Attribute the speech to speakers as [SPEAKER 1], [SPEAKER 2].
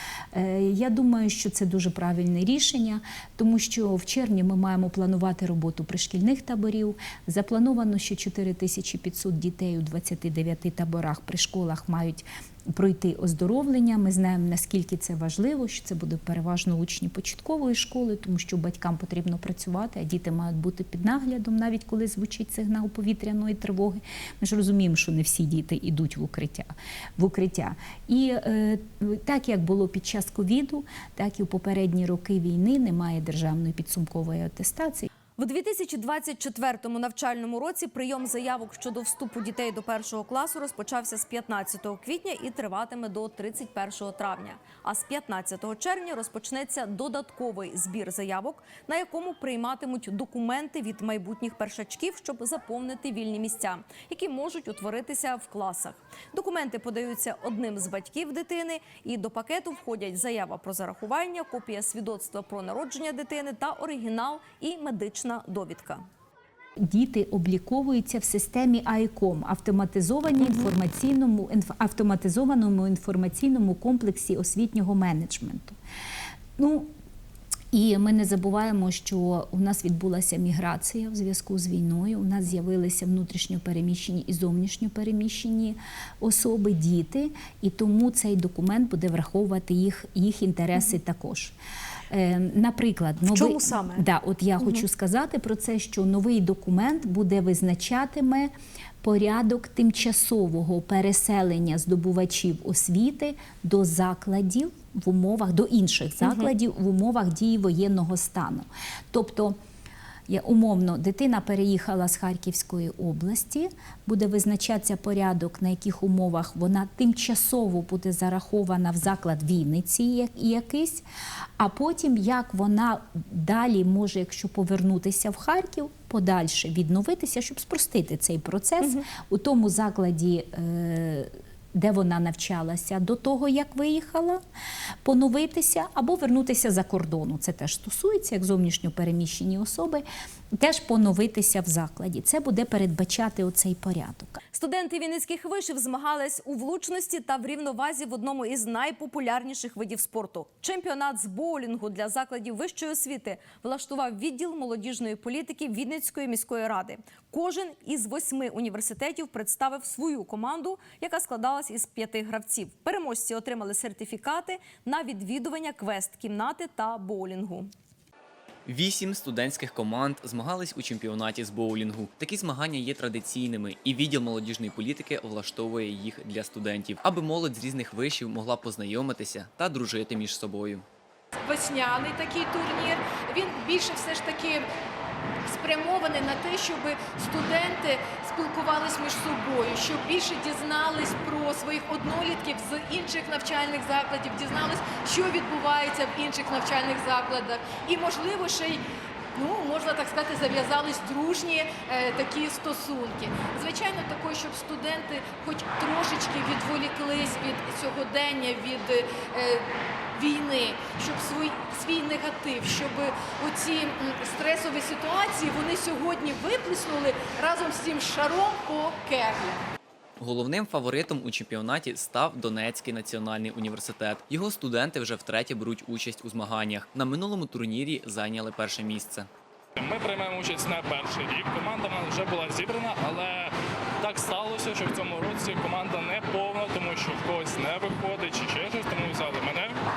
[SPEAKER 1] Е, Я думаю, що це дуже правильне рішення, тому що в червні ми маємо планувати роботу пришкільних таборів. Заплановано, що 4500 дітей у 29 таборах при школах мають пройти оздоровлення. Ми знаємо, наскільки це важливо, що це буде переважно учні початкової школи, тому що батькам потрібно працювати, а діти мають бути під наглядом, навіть коли звучить сигнал повітряної тривоги. Ми ж розуміємо, що не всі діти йдуть в укриття. В укриття. І е, так як було під час ковіду, так і в попередні роки війни немає державної підсумкової атестації.
[SPEAKER 2] В 2024 навчальному році прийом заявок щодо вступу дітей до першого класу розпочався з 15 квітня і триватиме до 31 травня. А з 15 червня розпочнеться додатковий збір заявок, на якому прийматимуть документи від майбутніх першачків, щоб заповнити вільні місця, які можуть утворитися в класах. Документи подаються одним з батьків дитини, і до пакету входять заява про зарахування, копія свідоцтва про народження дитини та оригінал і медична довідка.
[SPEAKER 1] Діти обліковуються в системі АІКОМ автоматизованій інформаційному автоматизованому інформаційному комплексі освітнього менеджменту. Ну, і ми не забуваємо, що у нас відбулася міграція в зв'язку з війною. У нас з'явилися внутрішньо переміщені і зовнішньо переміщені особи, діти, і тому цей документ буде враховувати їх, їх інтереси також. Е, Наприклад, новий,
[SPEAKER 2] чому саме?
[SPEAKER 1] Да, от я хочу сказати про це, що новий документ буде визначатиме порядок тимчасового переселення здобувачів освіти до закладів в умовах до інших закладів в умовах дії воєнного стану. Тобто я умовно, дитина переїхала з Харківської області, буде визначатися порядок, на яких умовах вона тимчасово буде зарахована в заклад Вінниці як- якийсь, а потім як вона далі може, якщо повернутися в Харків, подальше відновитися, щоб спростити цей процес у тому закладі. Е- де вона навчалася до того, як виїхала, поновитися або вернутися за кордону. Це теж стосується як зовнішньо переміщені особи, теж поновитися в закладі. Це буде передбачати оцей порядок.
[SPEAKER 2] Студенти Вінницьких вишів змагались у влучності та в рівновазі в одному із найпопулярніших видів спорту. Чемпіонат з боулінгу для закладів вищої освіти влаштував відділ молодіжної політики Вінницької міської ради. Кожен із восьми університетів представив свою команду, яка складалась із п'яти гравців. Переможці отримали сертифікати на відвідування квест-кімнати та боулінгу.
[SPEAKER 3] Вісім студентських команд змагались у чемпіонаті з боулінгу. Такі змагання є традиційними, і відділ молодіжної політики влаштовує їх для студентів, аби молодь з різних вишів могла познайомитися та дружити між собою.
[SPEAKER 4] весняний такий турнір. Він більше все ж таки спрямований на те, щоб студенти спілкувались між собою, щоб більше дізнались про своїх однолітків з інших навчальних закладів, дізнались, що відбувається в інших навчальних закладах, і можливо ще й ну можна так сказати, зав'язались дружні е, такі стосунки. Звичайно, також, щоб студенти хоч трошечки відволіклись від сьогодення, від е, війни, щоб свій, свій негатив, щоб оці стресові ситуації вони сьогодні виплеснули разом з цим шаром по кеглях.
[SPEAKER 3] Головним фаворитом у чемпіонаті став Донецький національний університет. Його студенти вже втретє беруть участь у змаганнях. На минулому турнірі зайняли перше місце.
[SPEAKER 5] Ми приймаємо участь не перший рік. Команда вже була зібрана, але так сталося, що в цьому році команда не повна, тому що в когось не виходить чи ще щось. Тому взяли мене